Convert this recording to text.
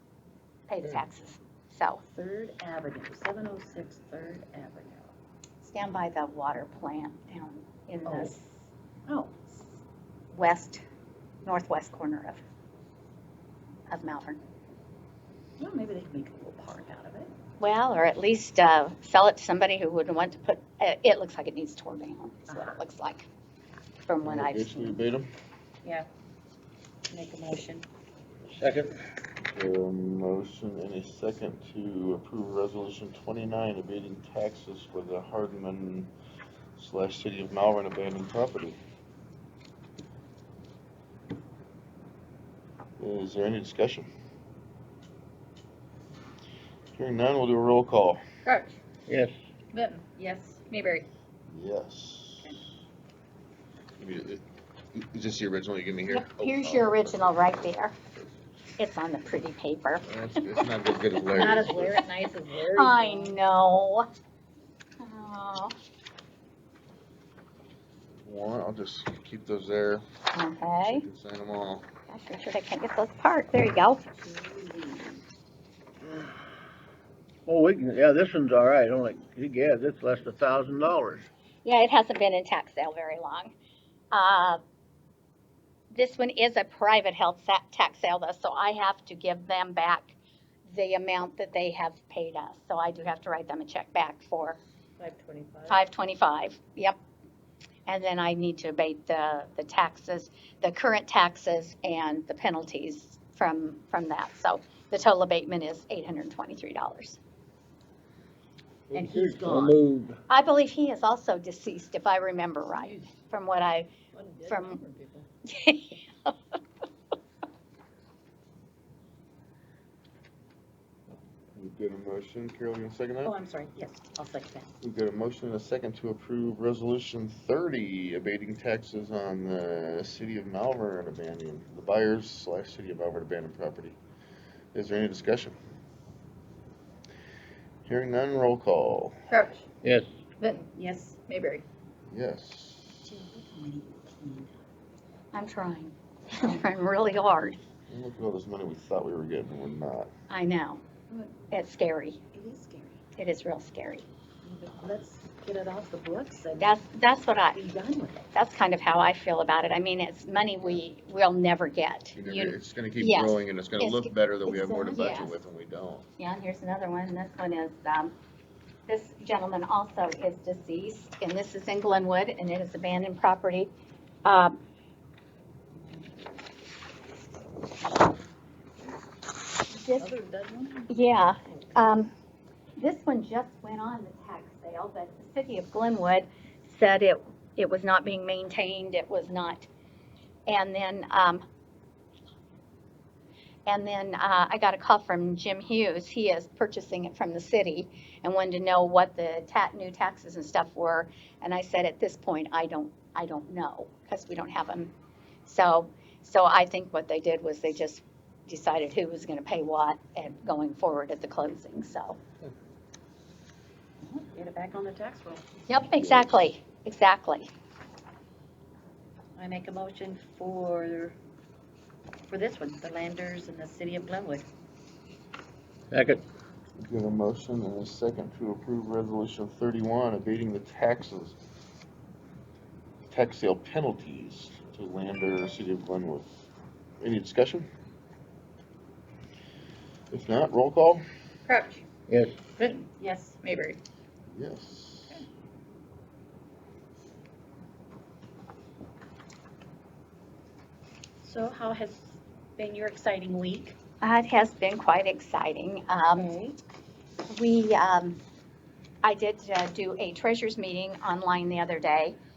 pay the taxes. So Third Avenue, seven oh six Third Avenue. stand by the water plant down in the s- Oh. west, northwest corner of, of Malvern. Well, maybe they can make a little park out of it. Well, or at least uh, sell it to somebody who would want to put, uh, it looks like it needs torn down, is what it looks like, from what I've Guess we seen. beat 'em. Make a motion. Second. There are Um, motion and a second to approve resolution twenty-nine abating taxes for the Hardman slash City of Malvern abandoned property. Is there any discussion? Hearing none, we'll do a roll call. Crouch, Yes. Benton, Yes. Mayberry. Yes. Is this the original you give me Oh, Yep, Here's your original right there. It's on the pretty paper. It's not as good as Not as weird, nice as Larry's. I know. Oh, One, I'll just keep those there. Okay, She can sign them all. gosh, I'm sure I can't get those apart, there you go. Oh, we can, yeah, this one's all right, only, yeah, it's less than a thousand dollars. Yeah, it hasn't been in tax sale very long. Uh, This one is a private health sa- tax sale though, so I have to give them back the amount that they have paid us. So I do have to write them a check back for Five twenty-five. five twenty-five, yep. And then I need to abate the, the taxes, the current taxes and the penalties from, from that. So the total abatement is eight hundred and twenty-three dollars. And he's So gone. moved. I believe he is also deceased, if I remember right, from what I From- We've got a motion, Carol, you want to second Oh, that? I'm sorry, yes, I'll second that. We've got a motion and a second to approve resolution thirty, abating taxes on the city of Malvern abandoned, the buyers slash city of Malvern abandoned property. Is there any discussion? Hearing none, roll call. Crouch, Yes. Benton, Yes. Mayberry. Yes. Gee, look how many cleaned I'm trying. I'm trying really hard. And Look at all this money we thought we were getting, we're not. I know. It's scary. up. It is scary. It is real scary. But Let's get it off the books and That's, that's what I, be done with it. that's kind of how I feel about it. I mean, it's money we will never get. You You- never- It's gonna keep yes. growing and it's gonna It's- look better that we have more to exactly. budget Yes. with and we don't. Yeah, and here's another one. This one is, um, this gentleman also is deceased, and this is in Glenwood, and it is abandoned property. Um, This, Other than that one? yeah, um, this one just went on the tax sale, but the city of Glenwood said it, it was not being maintained, it was not. And then, um, and then, uh, I got a call from Jim Hughes, he is purchasing it from the city and wanted to know what the ta, new taxes and stuff were. And I said, at this point, I don't, I don't know, because we don't have them. So, so I think what they did was they just decided who was gonna pay what and going forward at the closing, so. Get it back on the tax roll. Yep, exactly, exactly. I make a motion for, for this one, the Landers and the City of Glenwood. Second. We have a motion and a second to approve resolution thirty-one abating the taxes, tax sale penalties to Lander, City of Glenwood. Any discussion? If not, roll call? Crouch, Yes. Benton, Yes. Mayberry. Yes. So how has been your exciting week? Uh, It has been quite exciting. Um, we, um, I did uh, do a treasurers meeting online the other day,